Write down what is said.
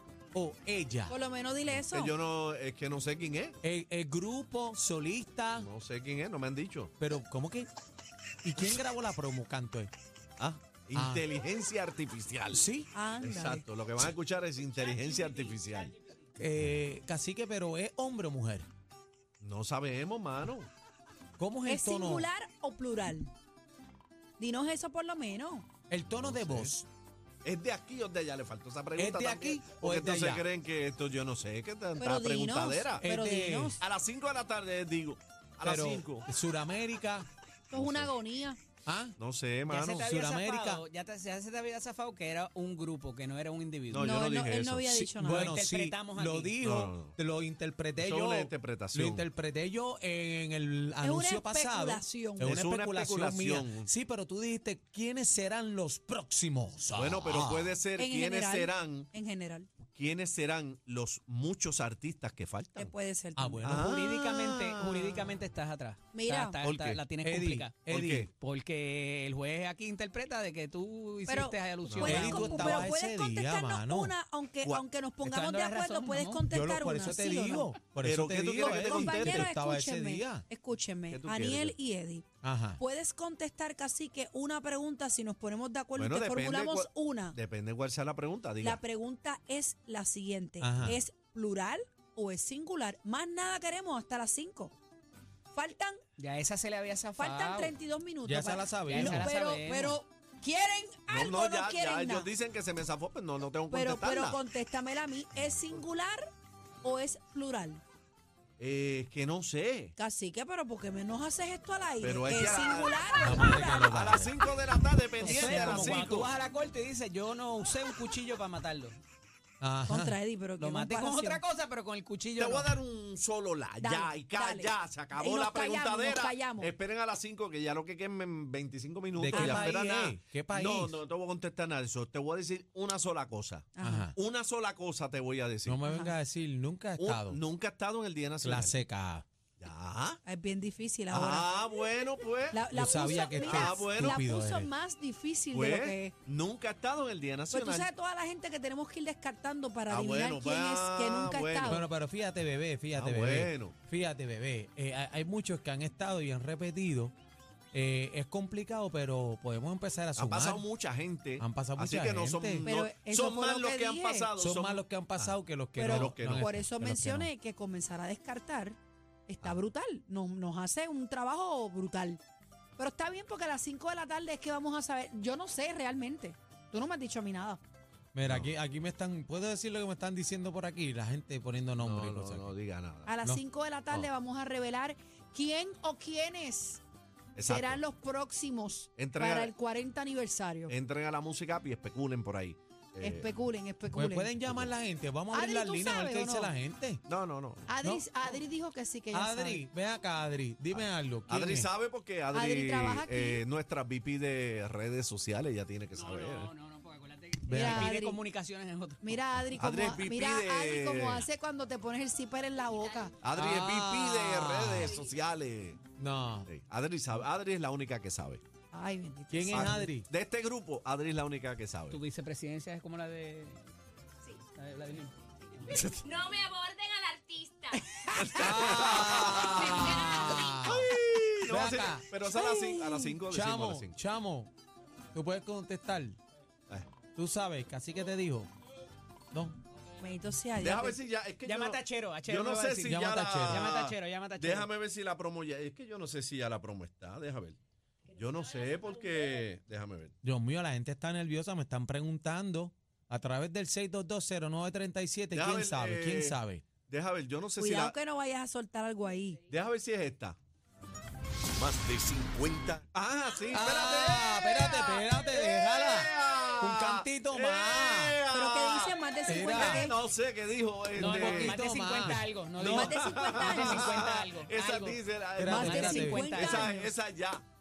o ella? Por lo menos dile eso. Que yo no, es que no sé quién es. El, el grupo, solista, No sé quién es, no me han dicho. pero ¿cómo que? ¿Y quién grabó la promo, canto? eh? Ah, Ah. inteligencia artificial. Sí, Ándale. Exacto, lo que van a escuchar es inteligencia artificial. eh, cacique, pero ¿es hombre o mujer? No sabemos, mano. ¿Cómo es el ¿Es tono? singular o plural? Dinos eso por lo menos. El tono No de sé. voz. ¿Es de aquí o es de allá? Le faltó esa pregunta. ¿Es de también, aquí o Porque es de entonces allá? creen que esto yo no sé, que Pero tanta dinos. preguntadera. Pero Es de- dinos. Esto A las 5 de la tarde les digo. A las pero 5. Suramérica, es una agonía. ¿ah? No sé, Ya se mano. te había Suramérica. zafado, ya, te, ya se te había zafado que era un grupo, que no era un No, individuo. yo él, no dije él eso. no había Sí, dicho nada. Bueno, Lo sí, interpretamos lo aquí. dijo, No, no, lo interpreté Eso es yo. una interpretación. Lo interpreté yo en el anuncio pasado. especulación. Es una Es una especulación, especulación. mía. Sí, pero tú dijiste quiénes serán los próximos. Bueno, pero Ah. puede ser En quiénes general. serán, En general, quiénes serán los muchos artistas que que faltan. puede ser. Ah, también. bueno. Ah. Jurídicamente, jurídicamente estás atrás. Mira. Estás- estás- ¿Por estás- qué? la tienes Eddie, complicada. ¿Por Eddie, qué? Porque el juez aquí interpreta de que tú hiciste Pero alusión puedes, a Eddie, tú compu- un- estabas pero puedes ese día, contestarnos mano. una, aunque, Gua- aunque nos Está pongamos dando de la acuerdo, razón, puedes mamón. Yo contestar lo- por una. eso te ¿sí o no? digo. Por Pero eso ¿qué te tú digo, quieres que te Eddie, conteste? yo Compañeros, estaba ese escúchenme, día. ¿Qué escúchenme, tú Aniel quieres? y Eddie, Ajá. puedes contestar casi que una pregunta si nos ponemos de acuerdo Bueno, y te depende formulamos cuál- una. Depende cuál sea la pregunta. Diga. La pregunta es la siguiente, Ajá. ¿es plural o es singular? Más nada queremos hasta las 5. Faltan Ya esa se le había zafado. faltan 32 minutos. Ya se para- la sabía. Ya se No, la pero sabemos. pero quieren algo no, ya, quieren ya, ellos nada. dicen que se me zafó, pero no, no tengo que Pero contestarla. pero contéstamela a mí, ¿es singular o es plural? Eh, que no sé. Cacique, pero ¿por qué me nos haces esto al aire? Pero es que ¿Es a- Ah, singular o Vamos a ver plural? qué nos da. A las 5 de la tarde, Eso pendiente es a como las cuando tú 5. vas a la corte y dices, yo no usé un cuchillo para matarlo. Ajá. Contra Eddie, pero Lo qué maté con comparación. otra cosa, pero con el Te cuchillo voy no. a dar un solo la, ya, Dale, y ca- dale. ya, se Y acabó nos la callamos, nos preguntadera. callamos. Esperen a las 5, que ya lo que queden en 25 minutos. ¿De ya qué país espera es? nada. ¿Qué país? No, no te voy a contestar nada de eso. Te voy a decir una sola cosa. Ajá. Una sola cosa te voy a decir. No me Ajá. vengas a decir, nunca he Un- estado. nunca he estado en el Día Nacional. La seca. Ya. Es bien difícil ahora. Ah, bueno, pues. la, la Yo sabía puso, que este mira, estaba bueno. la Estúpido puso eres. más difícil de lo que pues es. nunca he estado en el Día Pues tú Nacional. sabes toda la gente que tenemos que ir descartando para Ah, adivinar bueno, quién pues, es que nunca bueno. ha estado. Bueno, pero fíjate, bebé, fíjate, Ah, bebé. bueno. Fíjate, bebé. eh, hay- hay muchos que han estado y han repetido. Eh, es complicado, pero podemos empezar a Han sumar. pasado mucha gente. Han pasado Así mucha que no son, gente. no- Pero eso son fue más lo los que que han dije. pasado. son, más los que han pasado que los que Pero no. Ah, Ah. los que no. por eso de los que mencioné que, comenzar a descartar está brutal. Nos, nos hace un trabajo brutal. Pero está bien porque a las 5 de la tarde es que vamos a saber. Yo no sé realmente. Tú no me has dicho a mí nada. no. Mira, No. aquí, aquí me están. ¿Puedo decir lo que me están diciendo por aquí? La gente poniendo No, nombre y no, cosas. no diga nada. A las No. 5 de la tarde No. vamos a revelar quién o quiénes Exacto. serán los próximos Entrega- para el 40 aniversario. Eh, Entren a la música app y especulen por ahí. Eh, especulen, Pues especulen. pueden llamar la gente. Vamos a abrir Adri, las ¿tú líneas a ver sabes qué o dice no? la gente. No, no, no. Adri, No. Adri dijo que sí, que ya Adri, ven acá, Adri. Dime algo. ¿quién Ah. Adri es? sabe porque Adri, Adri trabaja aquí. eh, nuestra VP de redes sociales, ya tiene que No, saber. no, no, no, porque acuérdate que Ven Mira, acá. pide Adri. comunicaciones en otro. Mira Adri, como, Adri es pipí mira, de- Adri como hace cuando te pones el zipper en la boca. Adri Ah. es VP de redes sociales. No. Sí, Adri sabe, Adri es la única que sabe. Ay, bendito. ¿Quién es sea. Adri? De este grupo, Adri es la única que Tu sabe. vicepresidencia es como la de. La de Vladimir. No me aborden al artista. Ah. Ay, no, Ve así- acá. pero es a las cin- a las 5 de Chamo, 5 chamo, tú puedes contestar. Eh. Tú sabes, casi que te dijo. No. Bendito sea Dios. Déjame ver si ya. Es que yo Llama a no, Tachero. a Chero yo le no voy a sé decir. si Llama ya a Tachero. la. Llama a Tachero, llama a Tachero. Déjame ver si la promo ya. Es que yo no sé si ya la promo está. Déjame ver. Yo no sé porque. Déjame ver. Dios mío, la gente está nerviosa, me están preguntando a través del 6220937. Déjame ¿Quién ver, sabe? eh, ¿Quién sabe? Deja ver, yo no sé Cuidado si la- que no vayas a soltar algo ahí. Deja ver si es esta. Más de 50. Ah, sí, espérate. Ah, espérate, espérate, déjala. Un cantito más. ¡Ea! Pero que dice más de 50 Eh, que- No sé qué dijo. este, No, no, más poquito de más. 50 algo. No, No. digo- Más de 50 Más de años. 50 algo. Esa algo. dice la- Espérate, Más de espérate. 50 Esa, años. esa ya.